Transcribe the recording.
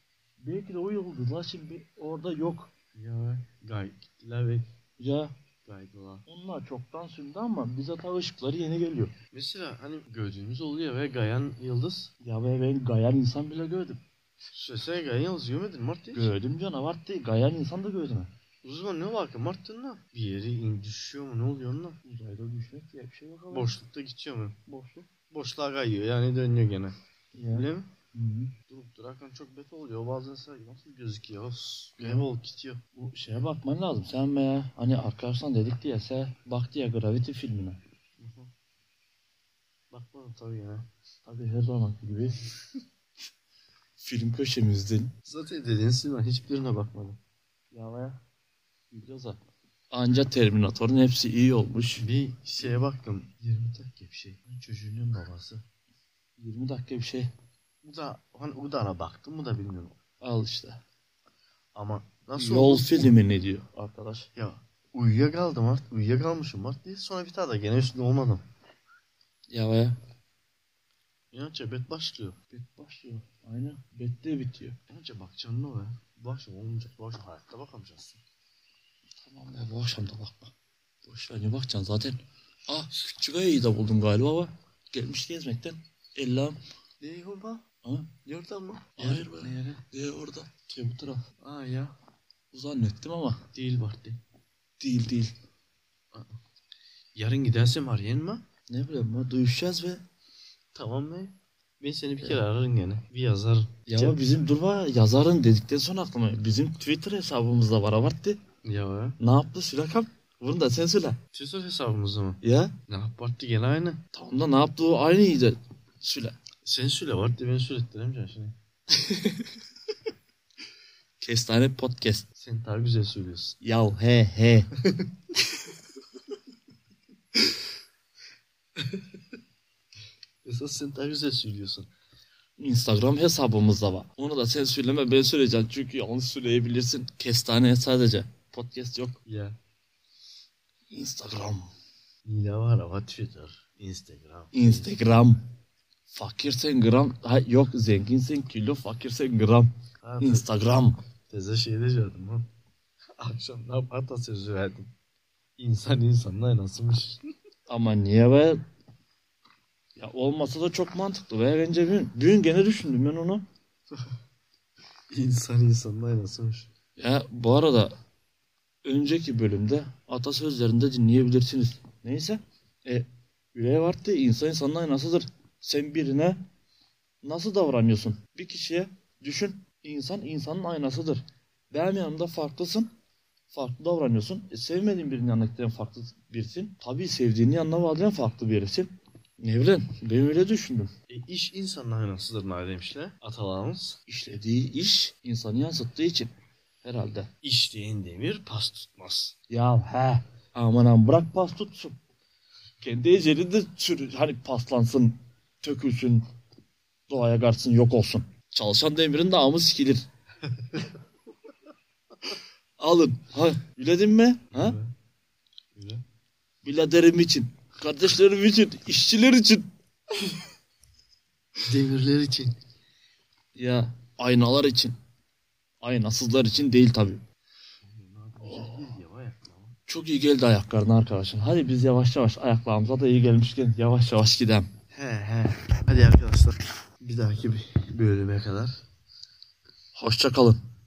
Belki de o yıldızlar şimdi orada yok. Ya. Gay. Gittiler ve Ya gaydılar. onlar çoktan sündü ama bize ta ışıkları yeni geliyor. Mesela hani gördüğümüz oluyor ve gayan yıldız. Ya be ben gayan insan bile gördüm. Söylesene gayan yıldız görmedin mi Martin? Gördüm canavar değil. Gayan insan da gördüm. O zaman ne var ki Martin lan? Bir yeri in düşüyor mu ne oluyor lan? Uzayda düşmek diye bir şey yok ama. Boşlukta gidiyor mu? Boşluk. Boşluğa kayıyor yani dönüyor gene. Ya. Öyle mi? Hı hı. Durup durarken çok bet oluyor. Bazen sen nasıl gözüküyor? Of, Ya. Kaybol gidiyor. Bu şeye bakman lazım. Sen be hani arkadaşlar dedik diye sen bak diye Gravity filmine. Hı hı. Bakmadım tabii yani. Tabii her zaman gibi. Film köşemizden Zaten dediğiniz ben hiçbirine bakmadım. Yavaya. Biraz da. Anca Terminator'un hepsi iyi olmuş. Bir şeye baktım. 20 dakika bir şey. Çocuğunun babası. 20 dakika bir şey. Bu da hani bu da ana baktım bu da bilmiyorum. Al işte. Ama nasıl Yol oldu? filmi ne diyor arkadaş? Ya uyuyakaldım artık. Uyuyakalmışım artık diye. Sonra bir tane daha gene üstünde olmadım. Yavaya. İnanca bet başlıyor. Bet başlıyor. Aynen. Bet de bitiyor. İnanca bakacaksın ne o be? Bu akşam olmayacak. Bu akşam hayatta bakamayacaksın. Tamam ya bu akşam da bakma. Boş ver ne bakacaksın zaten. Ah küçük ayıyı da buldum galiba ama. Gelmiş gezmekten. Ellam. Ne orada? Ha? Yerden mı? Hayır be. Ne yere? E orada. Şey bu taraf. Aa ya. Zannettim ama. Değil Bartı. Değil değil. Yarın gidersem arayayım mı? Ne bileyim ben duyuşacağız ve. Tamam mı? Ben seni bir kere ararım gene. Bir yazarım. Ya Gel. bizim dur var ya, yazarın dedikten sonra aklıma. Bizim Twitter hesabımızda var abarttı. Ya be. Ne yaptı Sülakam? Bunu da sen söyle. Twitter hesabımızda mı? Ya. Ne yap Bartı gene aynı. Tamam da ne yaptığı aynıydı. Süle. Sen söyle Bartı ben söylettiremeyeceğim şimdi. Kestane Podcast. Sen daha güzel söylüyorsun. Yav he he. Esas sen daha güzel söylüyorsun. Instagram hesabımız da var. Onu da sen söyleme ben söyleyeceğim. Çünkü yanlış söyleyebilirsin. Kestane sadece. Podcast yok. Ya. Instagram. Nila var ama Twitter, Instagram. Instagram. Fakirsen gram. Ha, yok zenginsen kilo fakirsen gram. Ha, te- Instagram. teze şey diyecektim lan. Akşam ne yap atasözü verdim. İnsan insanın aynasıymış. Ama niye be? Ya olmasa da çok mantıklı. Ve bence bugün, bugün gene düşündüm ben onu. İnsan insanın aynası hoş. Ya bu arada önceki bölümde atasözlerinde dinleyebilirsiniz. Neyse. E, yüreğe var diye insan insanın aynasıdır. Sen birine nasıl davranıyorsun? Bir kişiye düşün. İnsan insanın aynasıdır. Benim yanımda farklısın. Farklı davranıyorsun. E, sevmediğin birinin yanındakilerin farklı birisin. Tabii sevdiğinin yanına vardiyan farklı birisin. Ne bileyim ben öyle düşündüm. E, iş insanın aynasıdır madem işte. Atalarımız. İşlediği iş insanı yansıttığı için herhalde. İşleyen demir pas tutmaz. Ya he. Aman aman bırak pas tutsun. Kendi eceli de sürü, hani paslansın, tökülsün, doğaya kaçsın, yok olsun. Çalışan demirin de amı sikilir. Alın. Ha, biledin mi? Ha? Öyle. Biladerim için, kardeşlerim için, işçiler için. Demirler için. Ya aynalar için. Aynasızlar için değil tabii. Güzel değil ya vay aklama. Çok iyi geldi ayaklarına arkadaşlar. Hadi biz yavaş yavaş ayaklarımıza da iyi gelmişken yavaş yavaş gidelim. He he. Hadi arkadaşlar. Bir dahaki bölüme kadar Hoşça kalın.